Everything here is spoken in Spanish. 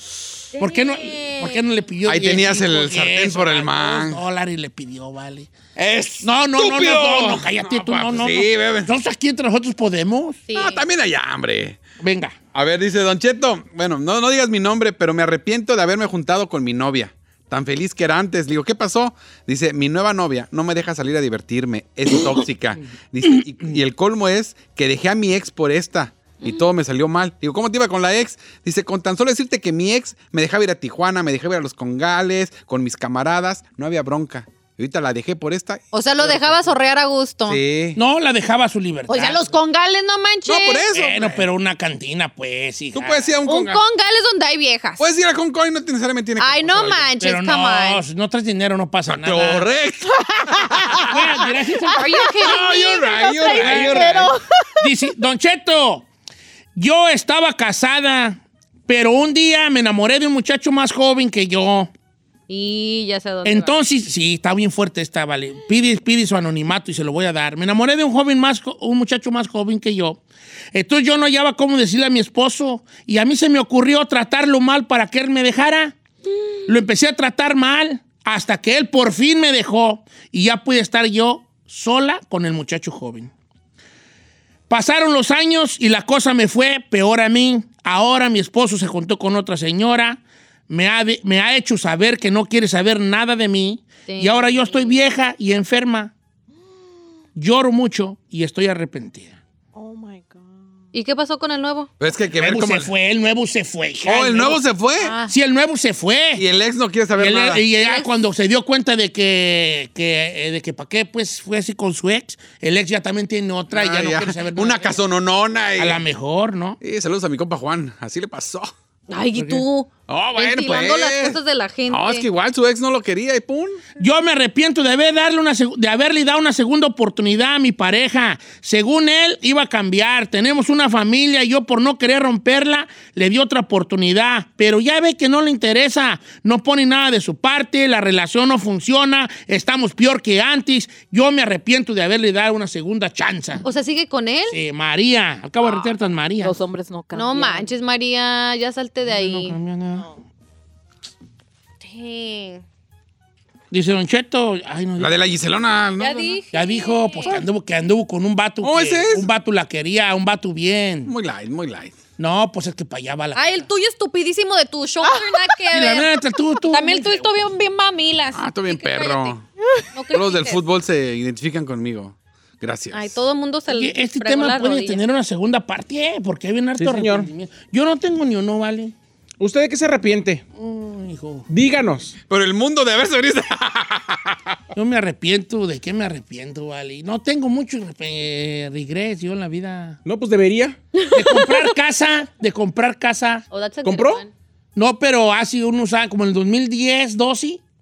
¿Por qué, no, ¿Por qué no le pidió? Ahí diez, tenías el cinco, sartén diez, por el o dos mango. dólares le pidió, vale. Es No, no, no, no, estúpido. no, no, cállate tú, pa, no, pues no. Sí, no. bebe. Entonces aquí entre nosotros podemos. Sí. Ah, también allá, hombre. Venga. A ver, dice Don Cheto. Bueno, no, no digas mi nombre, pero me arrepiento de haberme juntado con mi novia. Tan feliz que era antes. Le digo, ¿qué pasó? Dice, mi nueva novia no me deja salir a divertirme. Es tóxica. Dice, y, y el colmo es que dejé a mi ex por esta. Y todo me salió mal. Digo, ¿cómo te iba con la ex? Dice, con tan solo decirte que mi ex me dejaba ir a Tijuana, me dejaba ir a los congales, con mis camaradas. No había bronca. Y ahorita la dejé por esta. O sea, lo dejaba zorrear a gusto. Sí. No, la dejaba a su libertad. O sea, los congales, no manches. No, por eso. Bueno, hombre. pero una cantina, pues, hija. Tú puedes ir a un, Un conga. congal es donde hay viejas. Puedes ir a Hong Kong y no necesariamente tiene que Ay, pasar no algo. manches, Pero come no, on. si no traes dinero no pasa nada. Correcto. Bueno, dirás, "It's Are you kidding me? you're right, you're right, you're Pero, right. Dice, Don Cheto, yo estaba casada, pero un día me enamoré de un muchacho más joven que yo. Y ya sé dónde. va. Entonces, sí, está bien fuerte esta, vale. Pide, pide su anonimato y se lo voy a dar. Me enamoré de un joven más, jo- un muchacho más joven que yo. Entonces yo no hallaba cómo decirle a mi esposo y a mí se me ocurrió tratarlo mal para que él me dejara. Lo empecé a tratar mal hasta que él por fin me dejó y ya pude estar yo sola con el muchacho joven. Pasaron los años y la cosa me fue peor a mí. Ahora mi esposo se juntó con otra señora, me ha, de- me ha hecho saber que no quiere saber nada de mí Sí. y ahora yo estoy vieja y enferma. Lloro mucho y estoy arrepentida. oh my God. ¿Y qué pasó con el nuevo? Pero es que hay que El ver nuevo cómo. se fue, el nuevo se fue. hija, Oh, el nuevo se fue. Ah. Sí, el nuevo se fue. Y el ex no quiere saber Y él- nada. y ya cuando se dio cuenta de que, que, eh, de que para qué, pues fue así con su ex, el ex ya también tiene otra y Ah, ya no ya. quiere saber nada. Una de casononona. ella. Y... A la mejor, ¿no? Sí, saludos a mi compa Juan. Así le pasó. Ay, y tú. Oh, bueno, ventilando pues. las cosas de la gente. No, es que igual su ex no lo quería y pum. Yo me arrepiento de, haber darle una seg- de haberle dado una segunda oportunidad a mi pareja. Según él, iba a cambiar. Tenemos una familia y yo por no querer romperla, le di otra oportunidad. Pero ya ve que no le interesa. No pone nada de su parte, la relación no funciona, estamos peor que antes. Yo me arrepiento de haberle dado una segunda chance. O sea, sigue con él. Sí, María. Acabo de retear tan María. Los hombres no cambian. No manches, María, ya salte de ahí. Cambió nada. Dang. Dice Don Cheto. Ay, no, La de la Giselona. ¿no? Ya dije. ya dijo, pues que anduvo, que anduvo con un vato. Oh, que- ¿ese es? Un vato la quería, un vato bien. Muy light, muy light. No, pues es que para allá va la. Ay, el tuyo estupidísimo de tu shoulder, nada que Sí, Ah, la ver. neta, tú, tú. También el tuyo está bien, bien mamilas. Ah, tú bien Así que cállate. perro. No Todos los del critiques. fútbol se identifican conmigo. Gracias. Ay, todo el mundo se Oye, le Este fregó tema la puede rodilla. tener una segunda parte, eh, porque hay un harto Sí, señor. arrepentimiento. Yo no tengo ni uno, ¿vale? ¿Usted de qué se arrepiente? Mm, hijo. Díganos. Pero el mundo de haberse ahorita. Yo me arrepiento. ¿De qué me arrepiento, vale? No tengo mucho eh, regreso yo en la vida. No, pues debería. De comprar casa, de comprar casa. Oh, that's a good ¿Compró? one. No, pero hace unos años, como en el 2010, 12,